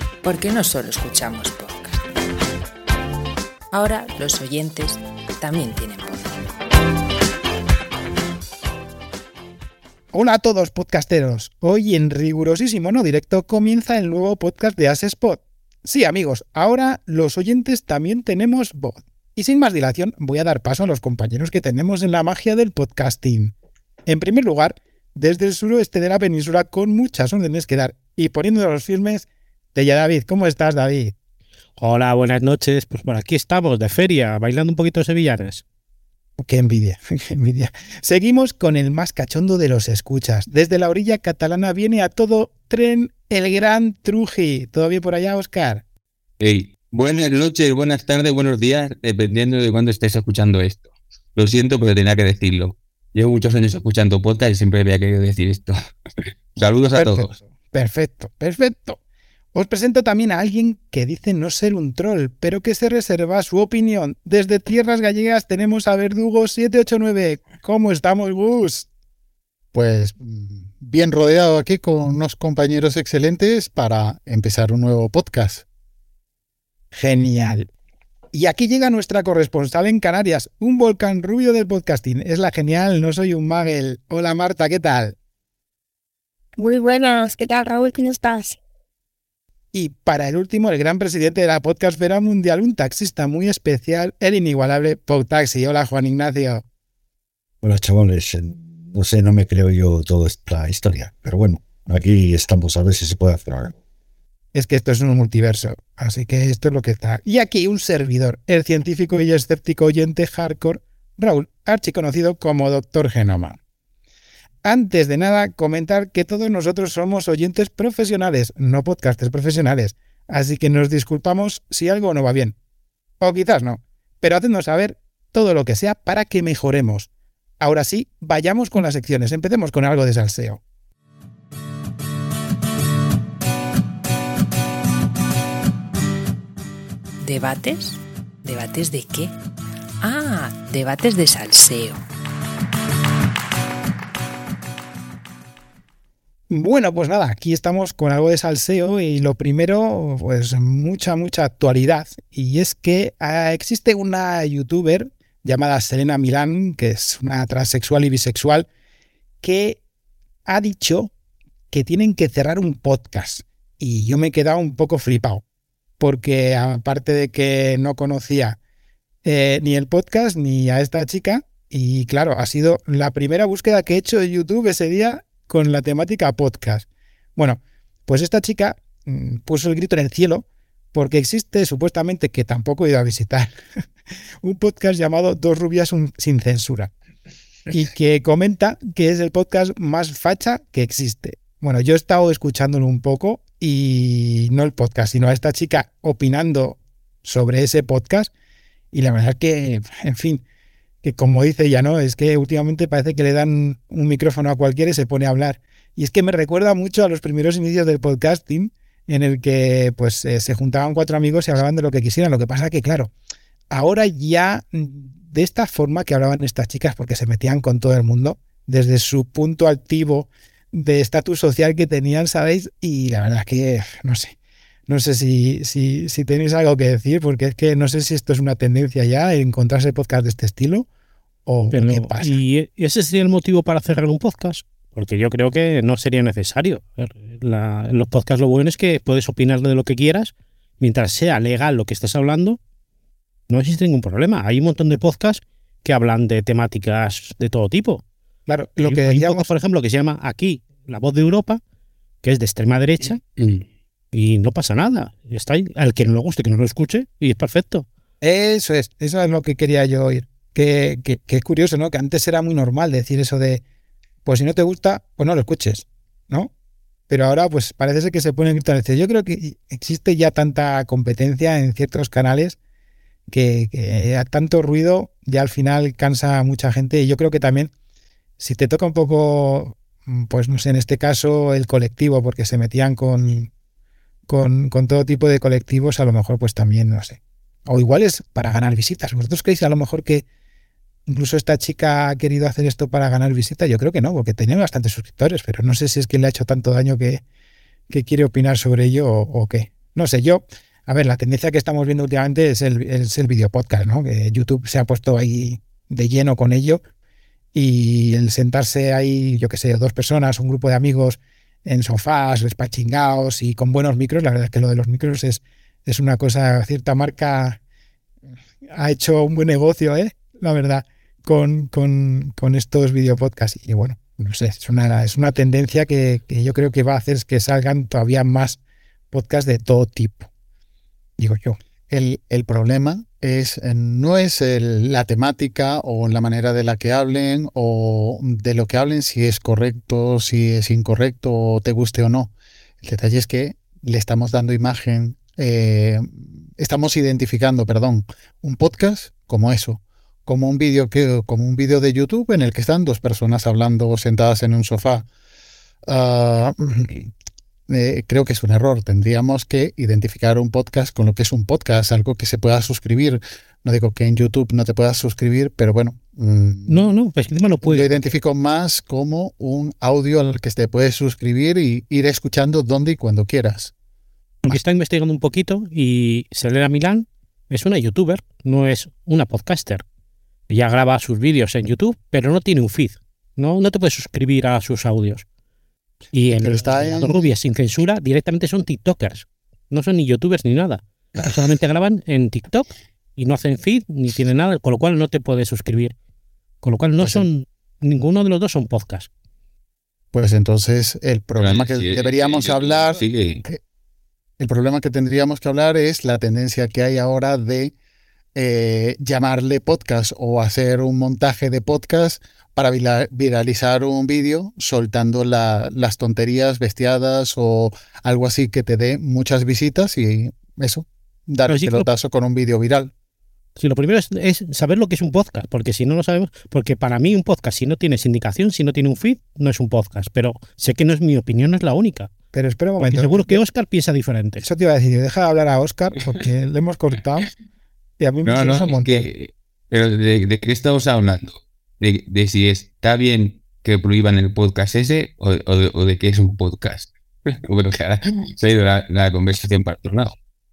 porque no solo escuchamos podcast. Ahora los oyentes también tienen voz. Hola a todos podcasteros. Hoy en rigurosísimo no directo comienza el nuevo podcast de Asespod. Sí amigos, ahora los oyentes también tenemos voz. Y sin más dilación voy a dar paso a los compañeros que tenemos en la magia del podcasting. En primer lugar, desde el suroeste de la península con muchas órdenes que dar y poniendo los filmes, ya David. ¿Cómo estás, David? Hola, buenas noches. Pues por aquí estamos, de feria, bailando un poquito sevillanes. Qué envidia, qué envidia. Seguimos con el más cachondo de los escuchas. Desde la orilla catalana viene a todo tren el gran Truji. ¿Todo bien por allá, Oscar? Hey, buenas noches, buenas tardes, buenos días, dependiendo de cuándo estés escuchando esto. Lo siento, pero tenía que decirlo. Llevo muchos años escuchando podcast y siempre había querido decir esto. Saludos a todos. Perfecto, perfecto. Os presento también a alguien que dice no ser un troll, pero que se reserva su opinión. Desde Tierras Gallegas tenemos a Verdugo789. ¿Cómo estamos, Gus? Pues bien rodeado aquí con unos compañeros excelentes para empezar un nuevo podcast. Genial. Y aquí llega nuestra corresponsal en Canarias, un volcán rubio del podcasting. Es la genial, no soy un magel. Hola Marta, ¿qué tal? Muy buenas, ¿qué tal Raúl? ¿Cómo estás? Y para el último, el gran presidente de la podcastfera mundial, un taxista muy especial, el inigualable Pau Taxi. Hola Juan Ignacio. Hola chavales, no sé, no me creo yo toda esta historia, pero bueno, aquí estamos a ver si se puede hacer algo es que esto es un multiverso. Así que esto es lo que está. Y aquí un servidor, el científico y escéptico oyente hardcore, Raúl, archiconocido como Doctor Genoma. Antes de nada, comentar que todos nosotros somos oyentes profesionales, no podcasters profesionales. Así que nos disculpamos si algo no va bien. O quizás no. Pero hacednos saber todo lo que sea para que mejoremos. Ahora sí, vayamos con las secciones. Empecemos con algo de salseo. ¿Debates? ¿Debates de qué? Ah, debates de salseo. Bueno, pues nada, aquí estamos con algo de salseo y lo primero, pues mucha, mucha actualidad. Y es que ah, existe una youtuber llamada Selena Milán, que es una transexual y bisexual, que ha dicho que tienen que cerrar un podcast. Y yo me he quedado un poco flipado porque aparte de que no conocía eh, ni el podcast ni a esta chica, y claro, ha sido la primera búsqueda que he hecho en YouTube ese día con la temática podcast. Bueno, pues esta chica mm, puso el grito en el cielo porque existe supuestamente que tampoco he ido a visitar un podcast llamado Dos rubias sin censura y que comenta que es el podcast más facha que existe. Bueno, yo he estado escuchándolo un poco y no el podcast, sino a esta chica opinando sobre ese podcast. Y la verdad que, en fin, que como dice ella, ¿no? Es que últimamente parece que le dan un micrófono a cualquiera y se pone a hablar. Y es que me recuerda mucho a los primeros inicios del podcasting, en el que pues eh, se juntaban cuatro amigos y hablaban de lo que quisieran. Lo que pasa que, claro, ahora ya mm, de esta forma que hablaban estas chicas, porque se metían con todo el mundo, desde su punto altivo de estatus social que tenían, ¿sabéis? Y la verdad es que, no sé, no sé si, si, si, tenéis algo que decir, porque es que no sé si esto es una tendencia ya, encontrarse podcast de este estilo o qué pasa. ¿Y ese sería el motivo para cerrar un podcast? Porque yo creo que no sería necesario. en los podcasts lo bueno es que puedes opinar de lo que quieras, mientras sea legal lo que estés hablando, no existe ningún problema. Hay un montón de podcasts que hablan de temáticas de todo tipo. Claro, lo que decíamos, por ejemplo, que se llama aquí La Voz de Europa, que es de extrema derecha, mm. Y no pasa nada. Está ahí. Al que no le guste, que no lo escuche, y es perfecto. Eso es, eso es lo que quería yo oír. Que, que, es curioso, ¿no? Que antes era muy normal decir eso de, pues si no te gusta, pues no lo escuches, ¿no? Pero ahora, pues parece ser que se pone gritar. Yo creo que existe ya tanta competencia en ciertos canales que, que a tanto ruido ya al final cansa a mucha gente. Y yo creo que también si te toca un poco, pues no sé, en este caso el colectivo, porque se metían con, con, todo tipo de colectivos, a lo mejor pues también, no sé. O igual es para ganar visitas. ¿Vosotros creéis a lo mejor que incluso esta chica ha querido hacer esto para ganar visitas? Yo creo que no, porque tenía bastantes suscriptores, pero no sé si es que le ha hecho tanto daño que, quiere opinar sobre ello o, o qué. No sé, yo, a ver, la tendencia que estamos viendo últimamente es el, es el video podcast, ¿no? Que YouTube se ha puesto ahí de lleno con ello y el sentarse ahí, yo qué sé, dos personas, un grupo de amigos en sofás, despachingados y con buenos micros, la verdad es que lo de los micros es, es una cosa, cierta marca ha hecho un buen negocio, ¿eh? La verdad, con, con, con estos videopodcasts. Y bueno, no sé, es una, es una tendencia que, que yo creo que va a hacer que salgan todavía más podcasts de todo tipo. Digo yo. El, el problema es, eh, no es la temática o la manera de la que hablen o de lo que hablen, si es correcto, si es incorrecto o te guste o no. El detalle es que le estamos dando imagen, eh, estamos identificando, perdón, un podcast como eso, como un vídeo como un vídeo de YouTube en el que están dos personas hablando sentadas en un sofá. Ah, eh, creo que es un error. Tendríamos que identificar un podcast con lo que es un podcast, algo que se pueda suscribir. No digo que en YouTube no te puedas suscribir, pero bueno. mm, No, no, pues encima no Lo puede. identifico más como un audio al que te puedes suscribir y ir escuchando donde y cuando quieras. Aunque está investigando un poquito y Selena Milán es una youtuber, no es una podcaster. Ella graba sus vídeos en YouTube, pero no tiene un feed. No, no te puedes suscribir a sus audios. Y en Pero está en- rubias sin censura directamente son TikTokers. No son ni youtubers ni nada. Solamente graban en TikTok y no hacen feed ni tienen nada, con lo cual no te puedes suscribir. Con lo cual no Pues son, ninguno de los dos son podcasts. Pues entonces el problema que Sí, deberíamos sí, hablar Sí, que- El problema que tendríamos que hablar es la tendencia que hay ahora de eh, llamarle podcast o hacer un montaje de podcast para viralizar un vídeo soltando la- las tonterías bestiadas o algo así que te dé muchas visitas y eso, dar el pelotazo con un vídeo viral. Sí, lo primero es, es saber lo que es un podcast, porque si no lo sabemos, porque para mí un podcast, si no tiene sindicación, si no tiene un feed, no es un podcast. Pero sé que no es mi opinión, no es la única. Pero espera un Porque momento. seguro que Oscar piensa diferente. Eso te iba a decir, deja de hablar a Oscar porque le hemos cortado y a mí me No, un no, montón. que, pero de, de qué estamos hablando? De, de si está bien que prohíban el podcast ese o, o de, o de que es un podcast. Bueno, que ahora se ha ido la, la conversación para otro lado.